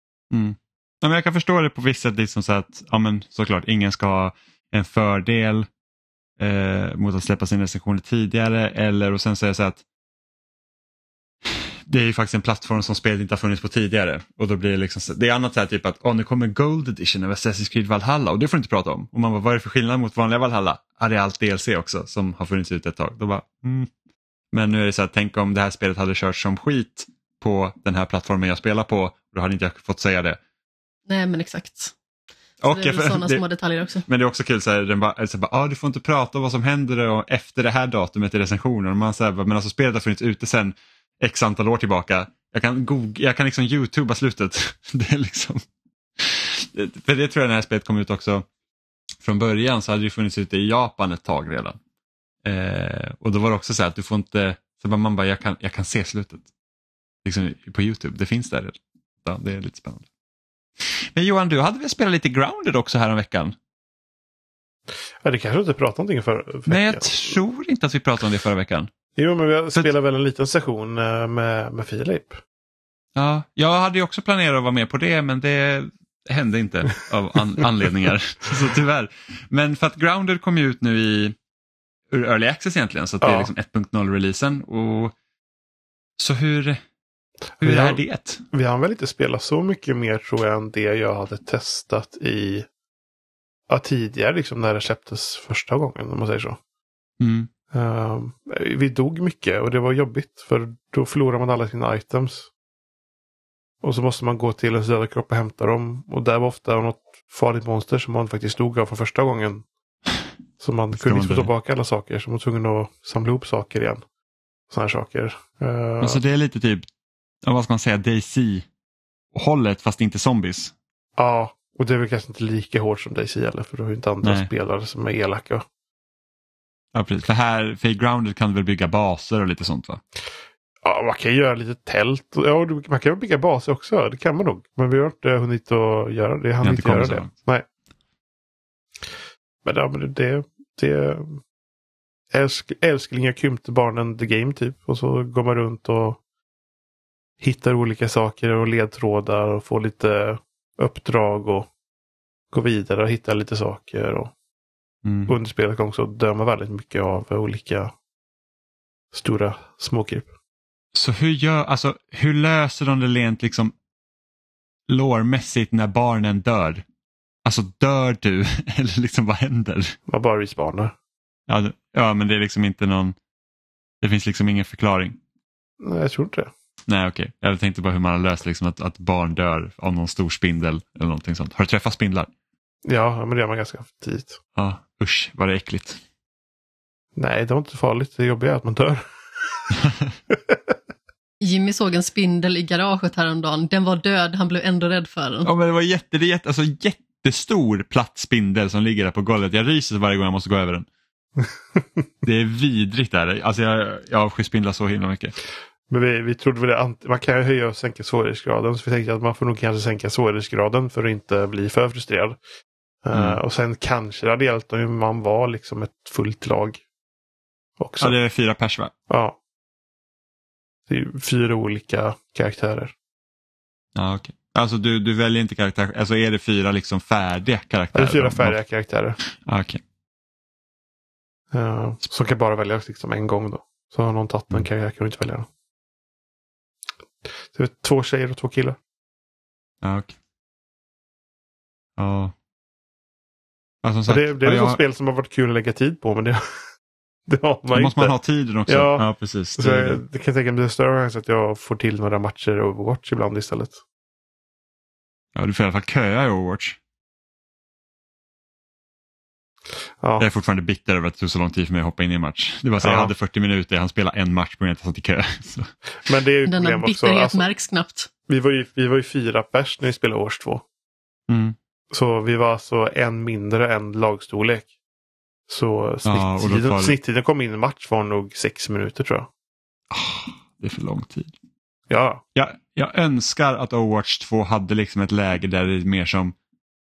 Mm. Ja, men jag kan förstå det på visst sätt, liksom så att ja, men såklart ingen ska ha en fördel eh, mot att släppa sin recension tidigare eller och sen säga så att det är ju faktiskt en plattform som spelet inte har funnits på tidigare och då blir det liksom så, det är annat så här typ att oh, nu kommer Gold Edition av Assassin's Creed Valhalla och det får du inte prata om. Och man bara, vad är det för skillnad mot vanliga Valhalla? Ja, det är allt DLC också som har funnits ute ett tag. Då bara, mm, Men nu är det så här, tänk om det här spelet hade kört som skit på den här plattformen jag spelar på, då hade inte jag fått säga det. Nej, men exakt. Så Och det är väl sådana det- små detaljer också. Men det är också kul, så här, den bara, så här, bara, ah, du får inte prata om vad som händer och efter det här datumet i recensionen. Och Man säger, men alltså spelet har funnits ute sedan x antal år tillbaka. Jag kan, goog- jag kan liksom youtuba slutet. det är liksom... För det tror jag när det här spelet kom ut också. Från början så hade det funnits ute i Japan ett tag redan. Eh, och då var det också så här att du får inte, så man bara, jag kan, jag kan se slutet. Liksom på Youtube, det finns där redan. Ja, det är lite spännande. Men Johan, du hade väl spelat lite Grounded också här om veckan? Ja, det kanske inte pratade någonting för, för Nej, jag veckan. tror inte att vi pratade om det förra veckan. Jo, men vi spelar väl en liten session eh, med, med Filip. Ja, jag hade ju också planerat att vara med på det, men det hände inte av an anledningar. Så tyvärr. Men för att Grounded kom ju ut nu i ur Early Access egentligen, så att det är Ja. liksom 1.0-releasen. Och... Så hur, hur Vi är det? Vi har väl inte spelat så mycket mer tror jag än det jag hade testat i ja, tidigare, liksom när det släpptes första gången om man säger så. Mm. Ehm, vi dog mycket och det var jobbigt för då förlorar man alla sina items. Och så måste man gå till en större kropp och hämta dem. Och där var ofta något farligt monster som man faktiskt dog av för första gången. Så man Ska kunde man inte få tillbaka alla saker så man var tvungen att samla ihop saker igen. Sådana här saker. Ehm, Alltså det är lite typ, vad ska man säga, DC-hållet fast inte zombies. Ja, och det är väl kanske inte lika hårt som DC heller för du har ju inte andra Nej. spelare som är elaka. Ja, precis. För här, för i Grounded kan du väl bygga baser och lite sånt va? Ja, man kan göra lite tält. Ja, man kan bygga baser också. Det kan man nog. Men vi har inte hunnit att göra det. Jag hann inte göra det. långt. Nej. Men, ja, men det, det, älsk, älsklingar krympte barnen the game typ. Och så går man runt och hittar olika saker och ledtrådar och får lite uppdrag och går vidare och hittar lite saker. Och Mm. under spelets gång så dör man väldigt mycket av olika stora småkryp. Så hur gör, alltså hur löser de det rent liksom lårmässigt när barnen dör? Alltså dör du eller liksom vad händer? Man bara respawnar. Ja, ja men det är liksom inte någon, det finns liksom ingen förklaring. Nej, jag tror inte det. Nej okej, jag tänkte bara hur man har löst liksom att, att barn dör av någon stor spindel eller någonting sånt. Har du träffat spindlar? Ja, men det gör man ganska tidigt. Ja, usch vad det är äckligt. Nej, det var inte farligt. Det jobbiga är att man dör. Jimmy såg en spindel i garaget häromdagen. Den var död, han blev ändå rädd för den. Ja men det var jätte, det jätte, alltså, jättestor platt spindel som ligger där på golvet. Jag ryser varje gång jag måste gå över den. Det är vidrigt där. Alltså jag, jag avskyr spindlar så himla mycket. Men vi, vi trodde väl att man kan ju höja och sänka svårighetsgraden. Så vi tänkte att man får nog kanske sänka svårighetsgraden för att inte bli för frustrerad. Eh, Mm. och sen kanske det hade hjälpt om man var liksom ett fullt lag. Också. Ja, det är fyra pers va? Ja. Det är fyra olika karaktärer. Ja, okej. Alltså du, du väljer inte karaktär, alltså är det fyra liksom färdiga Det karaktärer? är fyra färdiga karaktärer. Ja, okej. Uh, som kan bara väljas liksom en gång då. Så har någon tagit en Mm. karaktär kan du inte välja den. Det är två tjejer och två killar. Ja, okej. Ja. Ja, som sagt, det, det är ett sånt jag- spel som har varit kul att lägga tid på men det, det har då man måste inte. man ha tiden också. Ja. Ja, precis. Så jag, det kan jag tänka mig det är större chans att jag får till några matcher Overwatch ibland istället. Ja, du får i alla fall köa i Overwatch. Ja, Jag är fortfarande bitter över att det tog så lång tid för mig att hoppa in i en match. Det var så Ja. jag hade 40 minuter, han spelade en match på grund av att jag satt i kö. Så. men det är ju Denna problem också. bitterhet Alltså, märks knappt. vi, var ju, vi var ju fyra pers när vi spelade års två. Mm. Så vi var alltså en mindre än lagstorlek. Så Ja, snitttiden, tar det- snitttiden kom in i match var nog sex minuter tror jag. Ah, det är för lång tid. Ja, Jag, jag önskar att Overwatch 2 hade liksom ett läge där det är mer som